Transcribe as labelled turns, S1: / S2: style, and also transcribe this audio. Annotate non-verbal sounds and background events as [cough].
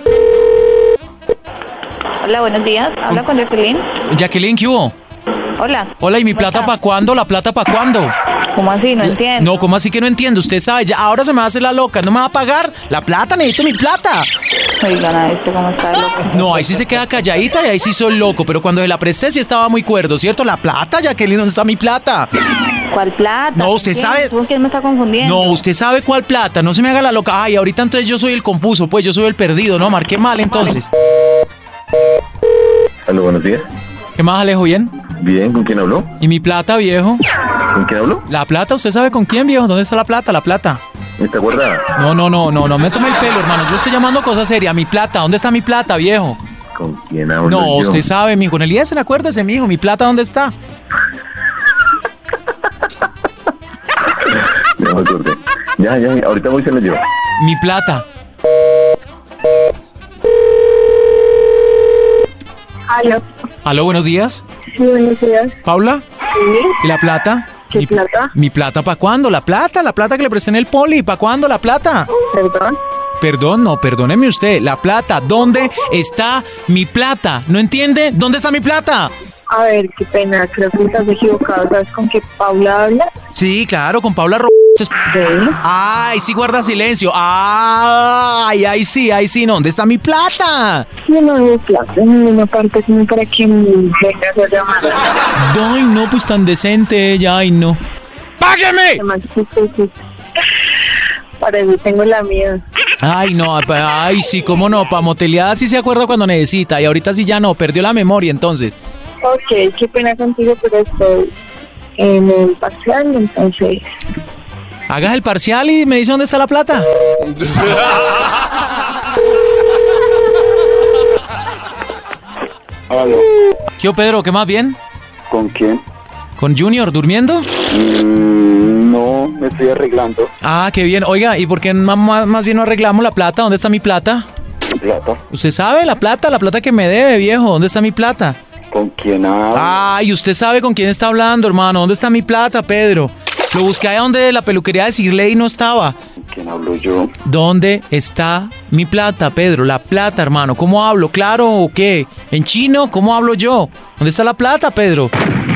S1: Hola, buenos días. Habla con Jacqueline.
S2: Jacqueline, ¿qué hubo?
S1: Hola.
S2: Hola, ¿y mi
S1: ¿Cómo
S2: plata
S1: está?
S2: para cuándo? ¿La plata para cuándo?
S1: ¿Cómo así? No
S3: Em.
S1: entiendo.
S2: No, ¿cómo así que no entiendo? Usted sabe, ya, ahora se me hace la loca, no me va a pagar. La plata, necesito mi plata.
S1: Oigan, a este cómo está loco.
S2: No, ahí sí se queda calladita y ahí sí soy loco, pero cuando se la presté sí estaba muy cuerdo, ¿cierto? La plata, Jacqueline, ¿dónde está mi plata?
S1: ¿Cuál plata?
S2: No, usted
S1: ¿Quién?
S2: sabe-
S1: ¿Tú quién me está confundiendo?
S2: No, usted sabe cuál plata, no se me haga la loca. Ay, ahorita entonces yo soy el confuso, pues yo soy el perdido, ¿no? Marqué mal entonces.
S4: Aló, buenos días.
S2: ¿Qué más, Alejo, bien?
S4: Bien, ¿con quién habló?
S2: ¿Y mi plata, viejo?
S4: ¿Con quién habló?
S2: ¿La plata? ¿Usted sabe con quién, viejo? ¿Dónde está la plata? La plata.
S4: ¿Está guardada?
S2: No, no, no, no, no me tome el pelo, hermano. Yo estoy llamando cosas serias. Mi plata, ¿dónde está mi plata, viejo?
S4: ¿Con quién habló?
S2: No,
S4: yo?
S2: usted sabe, mijo. En el IES, acuérdese, mijo. Mi plata, ¿dónde está?
S4: No me acordé. Ya, ya, ya, ahorita voy y se lo llevo.
S2: Mi plata.
S3: Aló,
S2: Aló, buenos días.
S3: sí, buenos días.
S2: ¿Paula?
S3: Sí,
S2: ¿Y la plata?
S3: ¿Qué
S2: mi,
S3: plata?
S2: ¿Mi plata para cuándo? ¿La plata? ¿La plata que le presté en el poli? ¿Para cuándo la plata?
S3: perdón.
S2: Perdón, no, perdóneme usted. La plata. ¿Dónde está mi plata? ¿No entiende? ¿Dónde está mi plata?
S3: A ver, qué pena, creo que estás equivocado. ¿Sabes con qué Paula habla?
S2: Sí, claro, con Paula Ro...
S3: Sí.
S2: Ay, sí guarda silencio. Ay, ay sí, ay sí, no. ¿Dónde está mi plata?
S3: Yo no había plata en ninguna parte, sino para que me vengas a
S2: [laughs]
S3: llamar.
S2: Ay, no, pues tan decente ella, ay, no. ¡Págueme!
S3: Además, sí, sí, sí. Para eso tengo la mía.
S2: Ay, no, pa- ay, sí, cómo no, pa' moteleada sí se acuerda cuando necesita y ahorita sí ya no, perdió la memoria entonces.
S3: Ok, qué pena contigo, pero estoy en el parcial, entonces.
S2: Hagas el parcial y me dice dónde está la plata.
S5: Aló,
S2: Yo, Pedro, ¿qué más bien?
S5: ¿con quién?
S2: ¿Con Junior durmiendo?
S5: Mm, no, me estoy arreglando.
S2: Ah, qué bien. Oiga, ¿y por qué no- más, más bien no arreglamos la plata? ¿Dónde está mi plata?
S5: Plata,
S2: ¿Usted sabe la plata? La plata que me debe, viejo. ¿Dónde está mi plata?
S5: ¿con quién hablo?
S2: Ay, usted sabe con quién está hablando, hermano. ¿Dónde está mi plata, Pedro? Lo busqué allá donde la peluquería de Sirley no estaba.
S5: ¿Con quién hablo yo?
S2: ¿Dónde está mi plata, Pedro? La plata, hermano. ¿Cómo hablo? ¿Claro o qué? ¿En chino? ¿Cómo hablo yo? ¿Dónde está la plata, Pedro?